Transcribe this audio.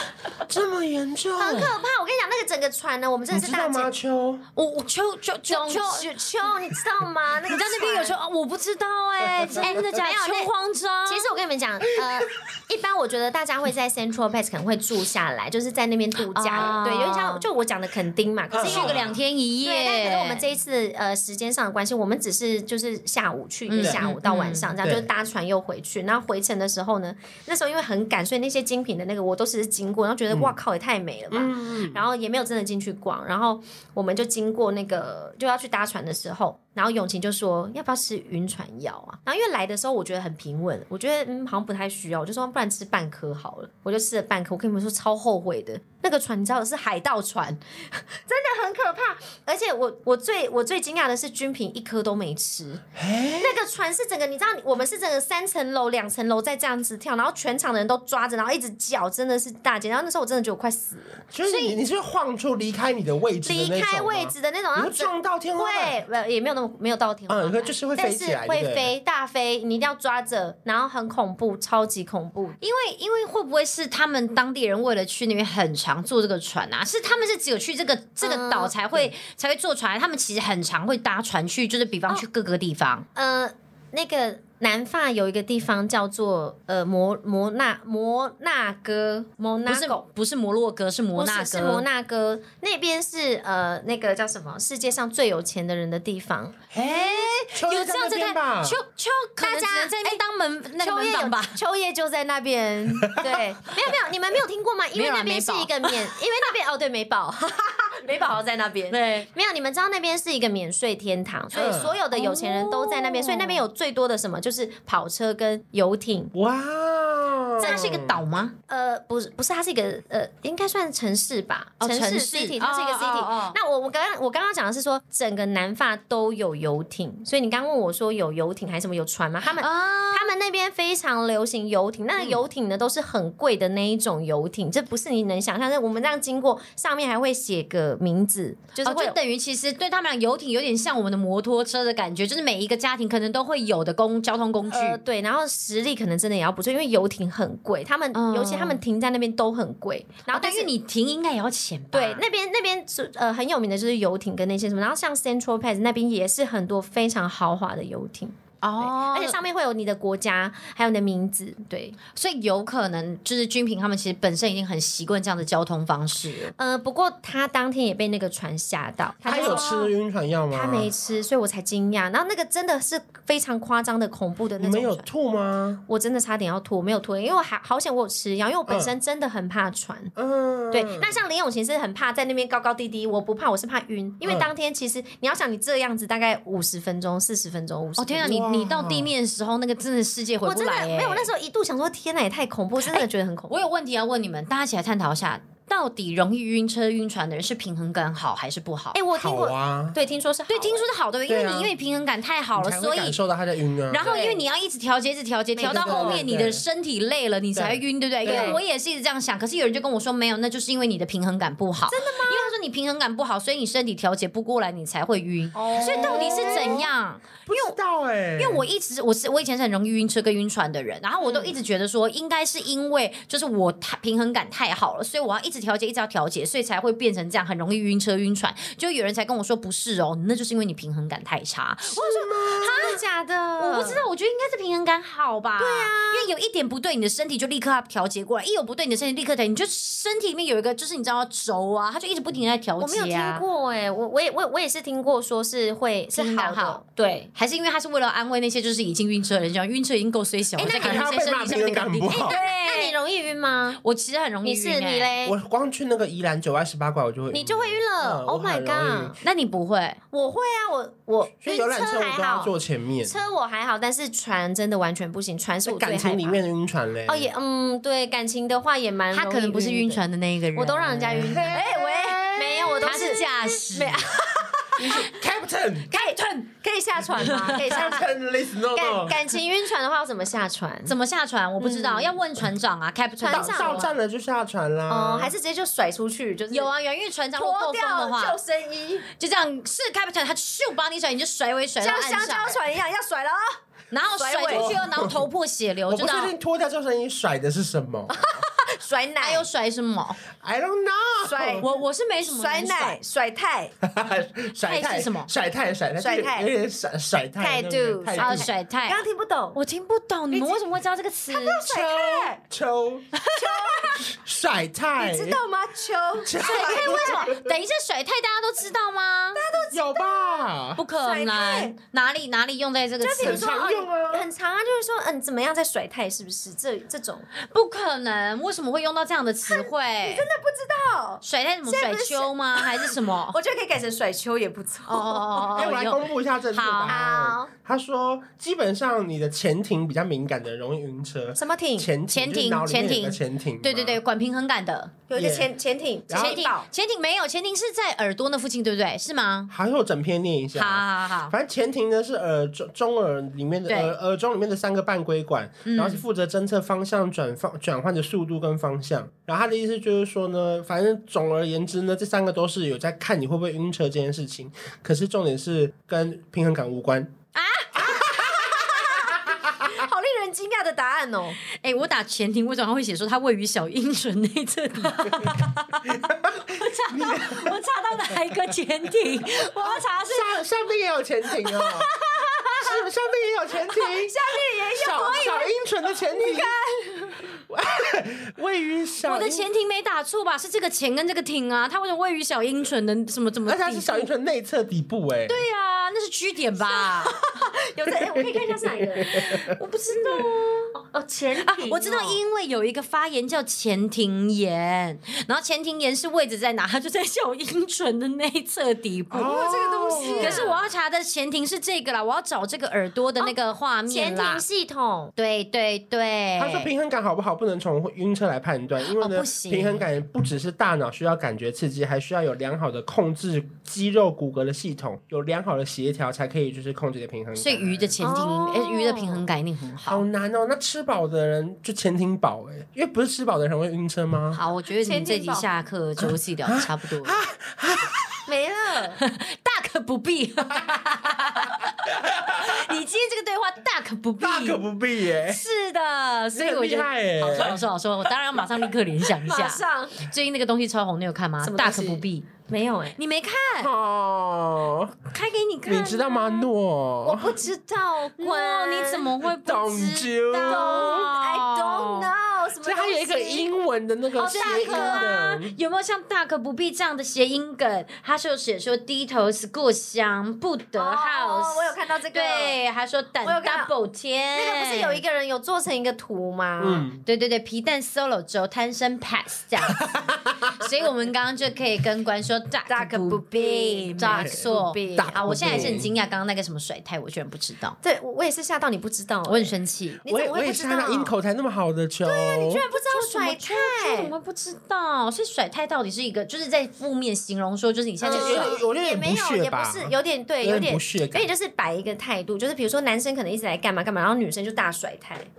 这么严重，很可怕。我跟你讲，那个整个船呢，我们真你的是知大道姐吗？秋，我我就就就中就。秋秋，你知道 吗？那个哦你知道那边有 船说啊？我不知道 哎，真的假的？没有那秋慌张。其实我跟你们讲，呃，一般我觉得大家会在 Central Pass 可能会住下来，就是在那边度假哦对，有点像就我讲的垦丁嘛，可是去因为个两天一夜，对，但可能我们这一次呃时间上的关系，我们只是就是下午去一个嗯下午到晚上，这样对就是搭船又回去。然后回程的时候呢，那时候因为很赶，所以那些精品的那个我都只是经过，然后觉得嗯哇靠也太美了吧，嗯，然后也没有真的进去逛。然后我们就经过那个就要去搭船的时候，然后永晴就说要不要吃晕船药啊？然后因为来的时候我觉得很平稳，我觉得嗯好像不太需要，我就说不然吃半颗好了，我就吃了半颗。我跟你们说超后悔的，那个船你知道是海盗船。 很可怕。而且我我最我最惊讶的是，军品一颗都没吃。哎，那个船是整个，你知道，我们是整个三层楼、两层楼在这样子跳，然后全场的人都抓着，然后一直叫，真的是大姐。然后那时候我真的觉得我快死了，就是你你是晃出离开你的位置的那种离吗，开位置的那种，然你后会整撞到天花板，会呃也没有那么没有到天花嗯，可板。就是会飞但起是来，会对不对，飞大飞，你一定要抓着，然后很恐怖，超级恐怖。因为因为会不会是他们当地人为了去那边很常坐这个船啊？是他们是只有去这个这个岛才嗯会、才会坐船，他们其实很常会搭船去，就是比哦方去各个地方。呃，那个南法有一个地方叫做呃摩摩纳摩纳哥摩纳不是狗，不是摩洛哥，是摩纳不是是哥摩。纳哥那边是呃那个叫什么世界上最有钱的人的地方。哎，秋叶有在这样那子边看吧，，秋秋可能大家只哎能在那边当门那个秋叶门有挡吧。秋叶就在那 边，对，没有没有，你们没有听过吗？因没为有啊那边是美宝一个免，因为那边哦对美宝，哈哈哈，美宝在那边，对，没有，你们知道那边是一个免税天堂，所以嗯所有的有钱人都在那哦边，所以那边有最多的什么就是跑车跟游艇，哇，这是一个岛吗？呃，不是，不是，它是一个呃，应该算城市吧，哦城市市 city，它是一个哦 city。哦哦那我我刚刚我刚刚讲的是说，整个南法都有游艇，所以你刚问我说有游艇还是什么有船吗？他们、啊，他们那边非常流行游艇，嗯那个游艇呢、都是很贵的那一种游艇，这不是你能想象的。我们这样经过，上面还会写个名字，就是哦，会就有、等于其实对他们俩游艇有点像我们的摩托车的感觉，就是每一个家庭可能都会有的公交通工具。呃对，然后实力可能真的也要不错，因为游艇很贵，他们、嗯尤其他们停在那边都很贵，然然后后但但是是你停应该也要钱吧？对，那边那边是呃很有名的就是游艇跟那些什么，然后像 Central Pass 那边也是很多非常豪华的游艇，对哦而且上面会有你的国家，还有你的名字，对，所以有可能就是军平他们其实本身已经很习惯这样的交通方式了。呃，不过他当天也被那个船吓到，他他就有说吃晕船药吗？他没。吃，所以我才惊讶。然后那个真的是非常夸张的恐怖的那你种们有船吐吗？我真的差点要吐，我没有吐，因为我还好险我有吃药，因为我本身真的很怕船。嗯，对，那像林永晴是很怕在那边高高低低，我不怕，我是怕晕，因为嗯当天其实你要想你这样子大概五十分钟、四十分钟、五十。哦天啊，你你到地面的时候，那个真的世界回我不真的来、欸。没有，我那时候一度想说天哪，啊也太恐怖，真哎的觉得很恐怖。我有问题要问你们，大家一起来探讨一下，到底容易晕车、晕船的人是平衡感好还是不好？哎、我听好过，啊，对，听说是好对，听说是好的，因为对啊你因为平衡感太好了，你才会所以感受到他在晕啊。然后因为对你要一直调节，一直调节，调到对对后对面对你的身体累了，你才会晕，对不对？因对为我也是一直这样想，可是有人就跟我说没有，那就是因为你的平衡感不 好。真的吗？因为他说你平衡感不好，所以你身体调节不过来，你才会晕。哦所以到底是怎样？不知道哎，因为我一直我是我以前是很容易晕车跟晕船的人，然后我都一直觉得说，应该是因为就是我太平衡感太好了，所以我要一直调节，一直要调节，所以才会变成这样，很容易晕车晕船。就有人才跟我说不是哦，那就是因为你平衡感太差。哦真的假的？嗯我不知道，我觉得应该是平衡感好吧？对啊，因为有一点不对，你的身体就立刻要调节过来；一有不对，你的身体立刻调节，你就身体里面有一个就是你知道轴啊，它就一直不停地在调节、啊。我没有听，过哎、我我也我我也是听过说是会是平衡感好的，好对。还是因为他是为了安慰那些就是已经晕车的人，讲晕车已经够衰小了，再给还哎你要一些被身骂体上哎面平衡的感低不好。那你容易晕吗？我其实很容易你晕、是你欸，嘞我，光去那个宜兰九外十八拐，我就会晕，你就会晕了。嗯 oh 我 my 很容易晕 god！那你不会？我会啊，我我所以游览车车我还都要好，坐前面。车我还好，但是船真的完全不行，船是我最感害情里怕。面的晕船嘞，哦，也嗯，对，感情的话也蛮容易他可能不是晕的，船的那一个人，我都让人家晕。 哎喂，没有，我都他是驾驶没 有 Captain 可以可以下船吗？ 可 以 下船。 Captain listen no 感 no，感情晕船的话，要怎么下船？怎么下船？我不知道，要问嗯船长啊，Captain 船到长到站了就下船啦，哦，还是直接就甩出去？就是有啊，袁玉船长如果脱够疯的掉话救，生衣，就这样是 Captain，他咻把你甩，你就甩尾甩到像岸上香蕉船一样要甩了哦。然后甩甩尾出去又，然后头破血流，我知不道确定脱掉救生衣甩的是什么 甩奶，还有甩什么？ ，I don't know，甩我我是没什么甩能奶、甩太， 甩态太是什么甩太甩太甩态有点甩甩态太对不度对态啊，度甩刚太。刚听不懂。我听不懂，你们为什么会知道这个词？甩太，秋秋甩太，你知道 吗？秋甩太为什么？等一下，甩太大家都知道吗？有吧？不可甩太能，哪里哪里用在这个就比如很词？说常用啊哦很长啊，就是说，嗯，怎么样在甩太，是不是？这这种不可能，为什么会用到这样的词 汇？真的不知道，甩太什么现在甩不是秋吗？还是什么？我觉得可以改成甩秋也不错。 哦哦哦哎，我哦，来有公布一下正确答好案好。他说，基本上你的前庭比较敏感的，容易晕车。什么艇？前前庭庭就是脑里前面有个庭前庭，对对对，，管平衡感的有一个也潜潜艇，然后潜潜艇艇，潜艇没有，潜艇是在耳朵那附近，对不对？是吗？还是啊我整篇念一好下。好好好，反正前庭呢是耳中中耳里面的对嗯耳耳中里面的三个半规管，然后是负责侦测方向转放转换的速度跟方向。然后他的意思就是说呢，反正总而言之呢，这三个都是有在看你会不会晕车这件事情。可是重点是跟平衡感无关。好令人惊讶的答案哦！哎、我打前庭，为什么他会写说它位于小阴唇内侧底部？我查到 我查到哪一个前庭？我要查是上上面也有前庭哦， 是上面也有前庭，下面也有，小小阴唇的前庭。 位于小我的阴前庭没打错吧？是这个前跟这个庭啊，它为什么位于小阴唇的什么怎么而底部？且它是小阴唇内侧底部哎、对啊，那是居点吧？有在，哎，我可以看一下是哪一个？我不知道啊。哦哦，潜艇啊哦，我知道，因为有一个发炎叫前庭炎，然后前庭炎是位置在哪？它就在小阴唇的内侧底部。哦，这个东西可是我要查的前庭是这个啦，我要找这个耳朵的那个画面潜啦。艇系统。对对对，他说平衡感好不好，不能从晕车来判断，因为呢，哦不行平衡感不只是大脑需要感觉刺激，还需要有良好的控制肌肉骨骼的系统，有良好的协调才可以就是控制你的平衡感。所以鱼的前庭，哦哎、鱼的平衡感一定很好。好难哦，那吃饱的人就前庭饱哎，因为不是吃饱的人会晕车吗？嗯好，我觉得你们这集前庭宝下 课周记聊的差啊不多了， 没了，大可不必。你今天这个对话大可不必，大可不必耶。是的，所以我觉你很厉害耶得好说好说好说，我当然要马上立刻联想一马下。上最近那个东西超红，你有看吗什？么东大西可不必，没有哎，你没看，哦，开给你看，你知道吗？我诺，不知道，哇，滚，你怎么会不知道 Don't you I don't know 什么东西？所以它有一个英文的那个哦谐大音可啊的，，有没有像“大可不必”这样的谐音梗？他就写说低头 school 想不得哦 house，、我有看到这个，对，还说等我有看到 double 天，那个不是有一个人有做成一个图吗？嗯，对对对，皮蛋 solo 轴贪生 pass 这样 子，所以我们刚刚就可以跟关说大大可可不不必，必大没错不必大可啊！我现在也是很不必惊讶，刚刚那个什么甩太，我居然不知道，对，我我也是吓到你不知道，哎我很生气。你怎么我会也不是知他道？啊那音口才那么好的球，对呀，你居不知道甩我怎太，么会不知道？所以甩太到底是一个，就是在负面形容说，就是你现在就有甩点有也点没不有，屑也不吧？是有点对，有有点不屑感有点就是摆一个态度，就是比如说男生可能一直来干嘛干嘛，然后女生就大甩太